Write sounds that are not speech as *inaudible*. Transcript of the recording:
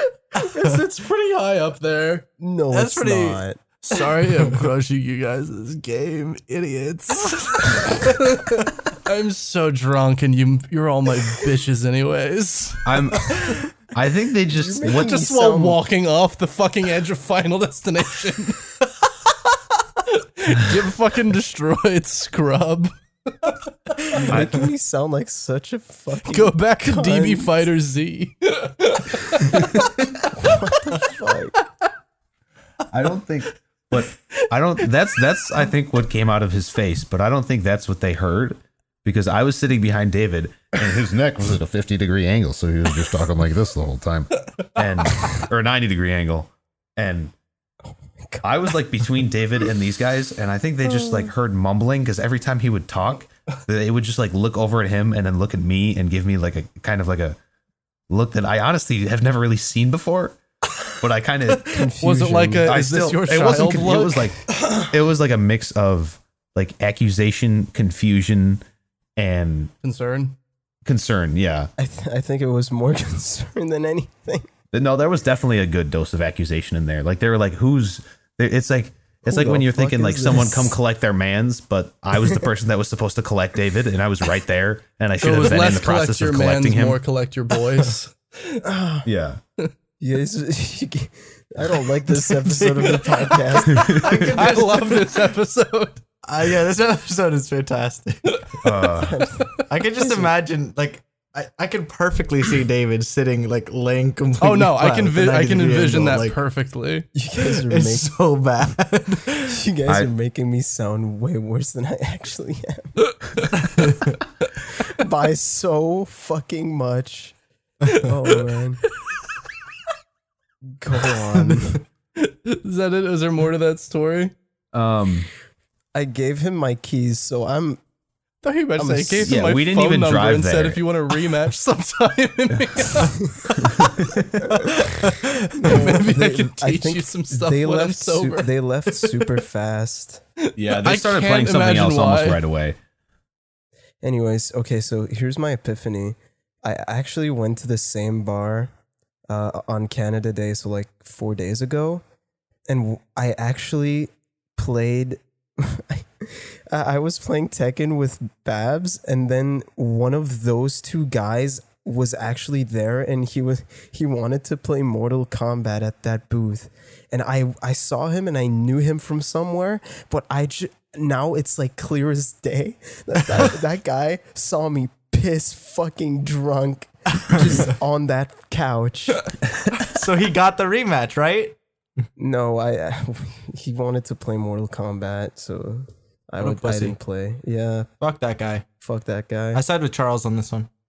imagine. It's pretty high up there. No, That's it's pretty- not. *laughs* Sorry, I'm crushing you guys in this game, idiots. I'm so drunk, and you you're all my *laughs* bitches, anyways. I'm. I think they just You're what making- Just while Some- walking off the fucking edge of Final Destination. *laughs* Get fucking destroyed, scrub. Making me sound like such a fucking Go back to DB Cunt. Fighter Z. fuck. I don't think, but I don't. That's that's I think what came out of his face, but I don't think that's what they heard because I was sitting behind David and his neck was at a fifty degree angle, so he was just talking like this the whole time, and or a ninety degree angle, and. I was like between David and these guys, and I think they just like heard mumbling because every time he would talk, they would just like look over at him and then look at me and give me like a kind of like a look that I honestly have never really seen before. But I kind of Was it like a? I Is still- this your it child? wasn't confu- It look? was like it was like a mix of like accusation, confusion, and concern. concern. Yeah, I, th- I think it was more *laughs* concerned than anything. no, there was definitely a good dose of accusation in there. Like they were like, "Who's?" they- It's like it's Who like when the you're fuck thinking like is someone this? come collect their man's, but I was the person that was supposed to collect David, and I was right there, and I should have been in the process of collecting him. more collect *laughs* your boys. Yeah, You guys, *laughs* I don't like *laughs* this episode of the podcast. I love this episode. *laughs* *laughs* Uh, yeah, this episode is fantastic. uh, I could just imagine like I, I can perfectly see David sitting like laying completely. Oh no, I flat can with a vi- I can 90 degree envision that angle, like, perfectly. *laughs* You guys are making It's so bad. *laughs* you guys I- are making me sound way worse than I actually *laughs* am. By so fucking much. Oh man. Go on. Is that it? Is there more to that story? Um, I gave him my keys, so I'm thought you were about I'm to say a- I gave yeah, him my we didn't phone even number drive and there. said if you want to rematch sometime. hit me up." *laughs* Maybe I can teach you some stuff when I'm left sober. they left super *laughs* fast. yeah, they I started can't playing something imagine else almost why. right away. Anyways, okay, so here's my epiphany. I actually went to the same bar uh, on Canada Day, so like four days ago, and w- I actually played. *laughs* I I was playing Tekken with Babs, and then one of those two guys was actually there, and he was he wanted to play Mortal Kombat at that booth, and I I saw him and I knew him from somewhere, but I ju- now it's like clear as day *laughs* that that, that guy saw me piss fucking drunk just *laughs* on that couch. so he got the rematch, right? No, I he wanted to play Mortal Kombat, so I, What a would, I pussy. didn't play. Yeah, Fuck that guy. fuck that I guy. side with Charles on this one.